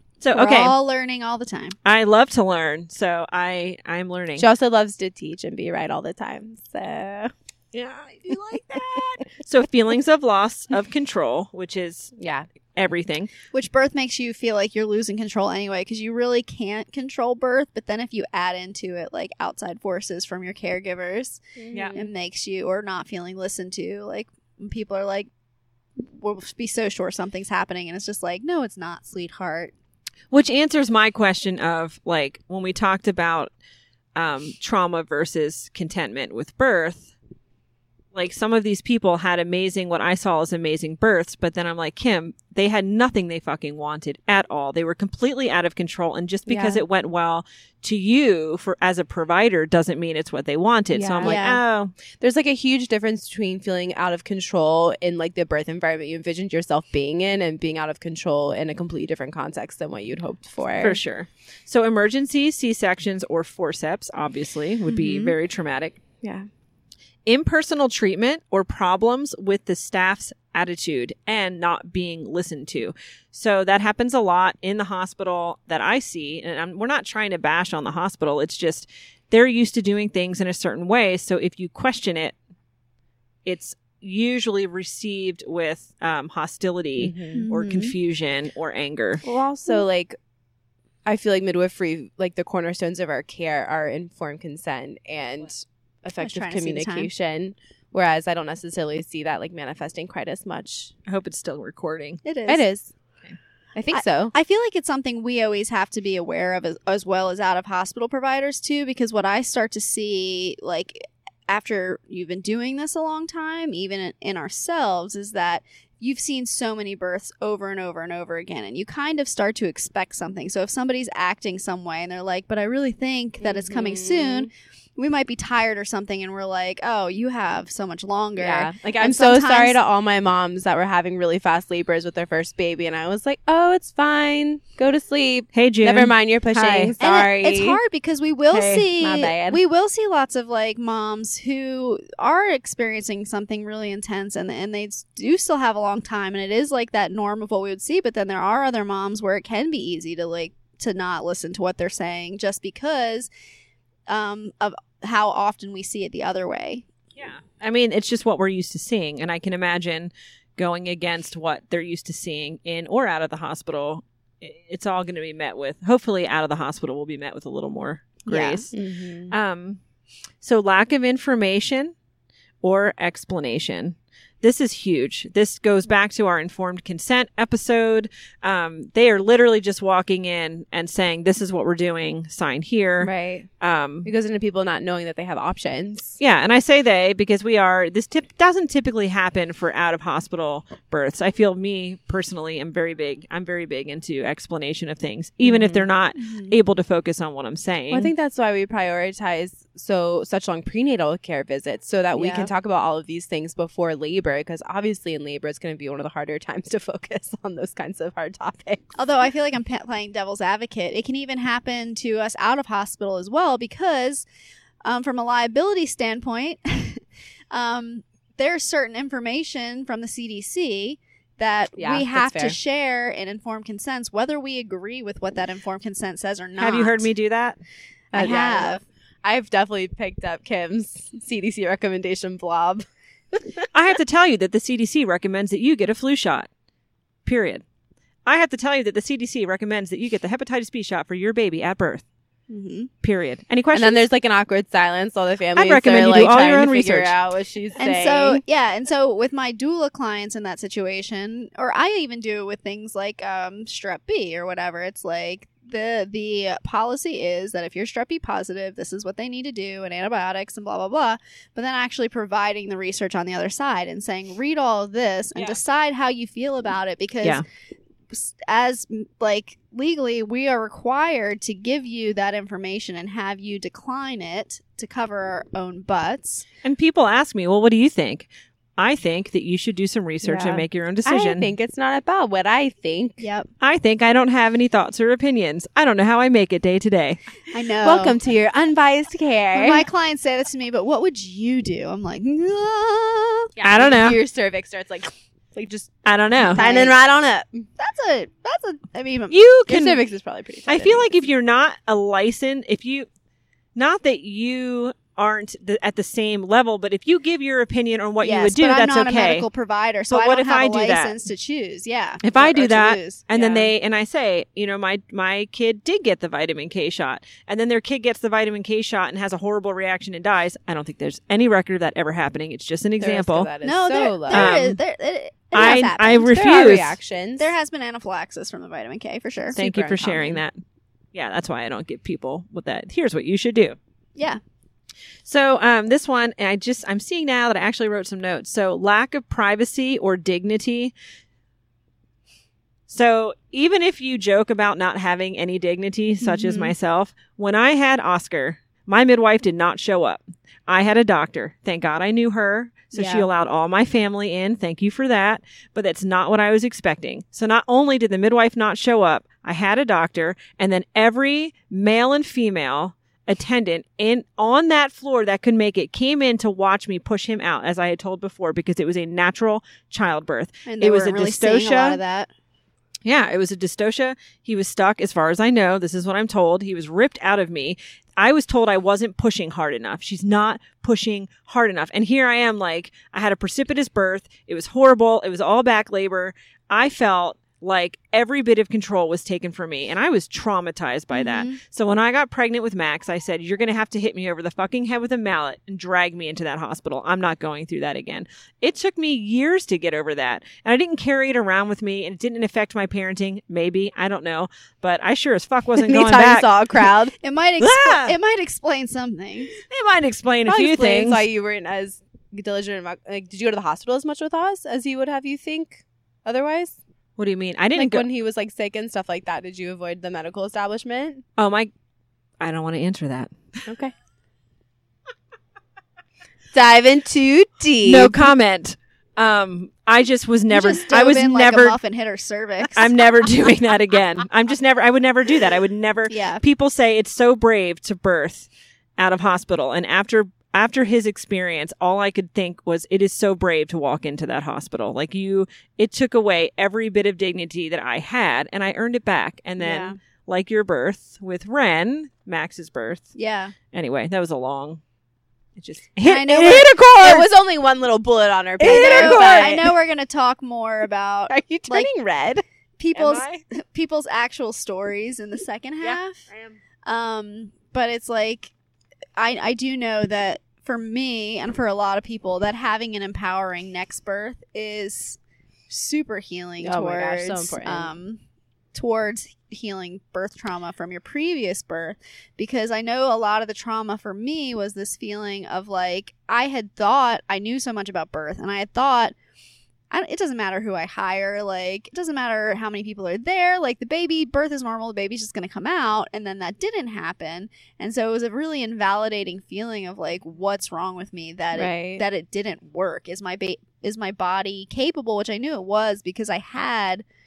So, We're okay. all learning all the time. I love to learn. So I, I'm learning. She also loves to teach and be right all the time. So yeah, I do like that. so feelings of loss of control, which is yeah, everything. Which birth makes you feel like you're losing control anyway because you really can't control birth. But then if you add into it like outside forces from your caregivers, Mm-hmm. Yeah. it makes you or not feeling listened to. Like when people are like, "We'll be so sure something's happening," and it's just like, "No, it's not, sweetheart." Which answers my question of like when we talked about um, trauma versus contentment with birth. Like some of these people had amazing, what I saw as amazing births, but then I'm like, Kim, they had nothing they fucking wanted at all. They were completely out of control. And just because Yeah. it went well to you for as a provider doesn't mean it's what they wanted. So I'm Yeah. like, Yeah. oh, there's like a huge difference between feeling out of control in like the birth environment you envisioned yourself being in and being out of control in a completely different context than what you'd hoped for. for sure. So emergency C sections or forceps, obviously, would be Mhm. very traumatic. Yeah. impersonal treatment or problems with the staff's attitude and not being listened to. So that happens a lot in the hospital that I see. And I'm, we're not trying to bash on the hospital. It's just they're used to doing things in a certain way. So if you question it, it's usually received with um, hostility Mm-hmm. or Mhm. confusion or anger. Well, also like I feel like midwifery, like the cornerstones of our care are informed consent and effective trying to see the time. communication. Whereas I don't necessarily see that like manifesting quite as much. I hope it's still recording. It is. It is. I think so. I feel like it's something we always have to be aware of as, as well as out of hospital providers too, because what I start to see, like after you've been doing this a long time, even in, in ourselves, is that you've seen so many births over and over and over again, and you kind of start to expect something. So if somebody's acting some way and they're like, but I really think that it's coming Mhm. soon, we might be tired or something, and we're like, oh, you have so much longer. Yeah. Like And I'm so sorry sometimes- to all my moms that were having really fast labors with their first baby and I was like, "Oh, it's fine. Go to sleep. Hey, June. Never mind, you're pushing. Hi. And it- And it- Sorry." it's hard because we will Hey, my see bad. we will see lots of like moms who are experiencing something really intense and and they s- do still have a long time and it is like that norm of what we would see but then there are other moms where it can be easy to like to not listen to what they're saying just because um of how often we see it the other way. Yeah. I mean, it's just what we're used to seeing. And I can imagine going against what they're used to seeing in or out of the hospital. i- It's all going to be met with, hopefully, out of the hospital will be met with a little more Yeah. grace. Mm-hmm. Mhm. Um, so, lack of information or explanation. This is huge. This goes back to our informed consent episode. Um, they are literally just walking in and saying, "This is what we're doing. Sign here." Right. Um, It goes into people not knowing that they have options. yeah, and I say they because we are. This tip doesn't typically happen for out of hospital births. I feel me personally. I'm very big. I'm very big into explanation of things, even if Mhm. they're not able to focus on what I'm saying. Well, I think that's why we prioritize so such long prenatal care visits so that we Yeah. can talk about all of these things before labor because obviously in labor it's going to be one of the harder times to focus on those kinds of hard topics. Although I feel like I'm pa- playing devil's advocate, it can even happen to us out of hospital as well because, um, from a liability standpoint, um, there's certain information from the CDC that Yeah, we that's have to fair. share in informed consents, whether we agree with what that informed consent says or not. Have you heard me do that? I Uh, yeah, I have. love- I've definitely picked up Kim's CDC recommendation blob. I have to tell you that the CDC recommends that you get a flu shot. Period. I have to tell you that the CDC recommends that you get the hepatitis B shot for your baby at birth. Mhm. Period. Any And questions? then there's like an awkward silence. All the families recommend are you do like all your trying own to figure research. out what she's And saying. so, yeah, and so with my doula clients in that situation, or I even do it with things like um, strep B or whatever. It's like the the policy is that if you're strep B positive, this is what they need to do, and antibiotics and blah blah blah. But then actually providing the research on the other side and saying, read all of this and Yeah. decide how you feel about it, because Yeah. s- as m- like legally we are required to give you that information and have you decline it to cover our own butts and people ask me, well, what do you think? I think that you should do some research Yeah. and make your own I decision. think it's not about what I think. yep I think I don't have any thoughts or opinions. I don't know how I make it day to day. I know. Welcome to your unbiased When care. My clients say that to me, but what would you do? I'm like, "Nah, I don't know. Your cervix starts like like just I don't know. That- Signing right on up. that's a that's a. I mean, You Your can cervix is probably pretty. I feel like if you're not a licensed, if you, not that you aren't the, at the same level, but if you give your opinion on what yes, you would do, but I'm that's not okay. a medical provider, so But I what don't if have I a do that? license to choose. Yeah, If I or- do or to that, lose. and then Yeah. they and I say, you know, my my kid did get the vitamin K shot, and then their kid gets the vitamin K shot and has a horrible reaction and dies. I don't think there's any record of that ever happening. It's just an example. no, so there, low. there Um, is- there, it, it has I happened. I There are refuse. reactions. there has been anaphylaxis from the vitamin K for sure. Thank you Super for sharing that. Yeah, that's why I don't give people with that. Here's what you should do. Yeah, So um, this one, and I just I'm seeing now that I actually wrote some notes. So lack of privacy or dignity. So even if you joke about not having any dignity, such as Mhm. myself, when I had Oscar, my midwife did not show up. I had a doctor. Thank God I knew her. So she Yeah. allowed all my family in. Thank you for that. But that's not what I was expecting. So not only did the midwife not show up, I had a doctor, and then every male and female attendant in on that floor that could make it came in to watch me push him out, as I had told before, because it was a natural childbirth. and they It was weren't a really seeing a lot dystocia. of that. Yeah, it was a dystocia. He was stuck, as far as I know. This is what I'm told. He was ripped out of me. I was told I wasn't pushing hard enough. She's not pushing hard enough. And here I am, like, I had a precipitous birth. It was horrible. It was all back labor. I felt like every bit of control was taken from me, and I was traumatized by that. Mhm. So when I got pregnant with Max, I said, You're going to have to hit me over the fucking head with a mallet and drag me into that hospital. I'm not going through that again. It took me years to get over that. And I didn't carry it around with me and it didn't affect my parenting. Maybe. I don't know. But I sure as fuck wasn't going Anytime you back. saw a crowd, It might expl- Ah! it might explain something. They might explain a probably few explains things. why you weren't as diligent. About, like, did you go to the hospital as much with Oz as he would have you think? Otherwise, what do you mean? I didn't like go. when he was like sick and stuff like that, did you avoid the medical establishment? oh, my. I don't want to answer that. Okay. Diving too deep. No comment. Um, I just was You never. just I dove was in like never. a muff and hit her cervix. I'm never doing that again. I'm just never. I would never do that. I would never. yeah, people say it's so brave to birth out of hospital and after after his experience all i could think was it is so brave to walk into that hospital like you it took away every bit of dignity that i had and i earned it back and then Yeah. like your birth with ren max's birth yeah. anyway that was a long it just hit, I know it we're- hit a There chord was only one little bullet on her. I Ew, know, but- I know we're gonna talk more about Are you Like- turning red? people's Am I? people's actual stories in the second Yeah. half. Um, but it's like I I do know that for me and for a lot of people that having an empowering next birth is super healing Oh my towards gosh, so important. um towards healing birth trauma from your previous birth because I know a lot of the trauma for me was this feeling of like I had thought I knew so much about birth and I had thought I, it doesn't matter who I hire like it doesn't matter how many people are there like the baby birth is normal the baby's just going to come out and then that didn't happen and so it was a really invalidating feeling of like what's wrong with me that it right. that it didn't work is my ba- is my body capable which i knew it was because i had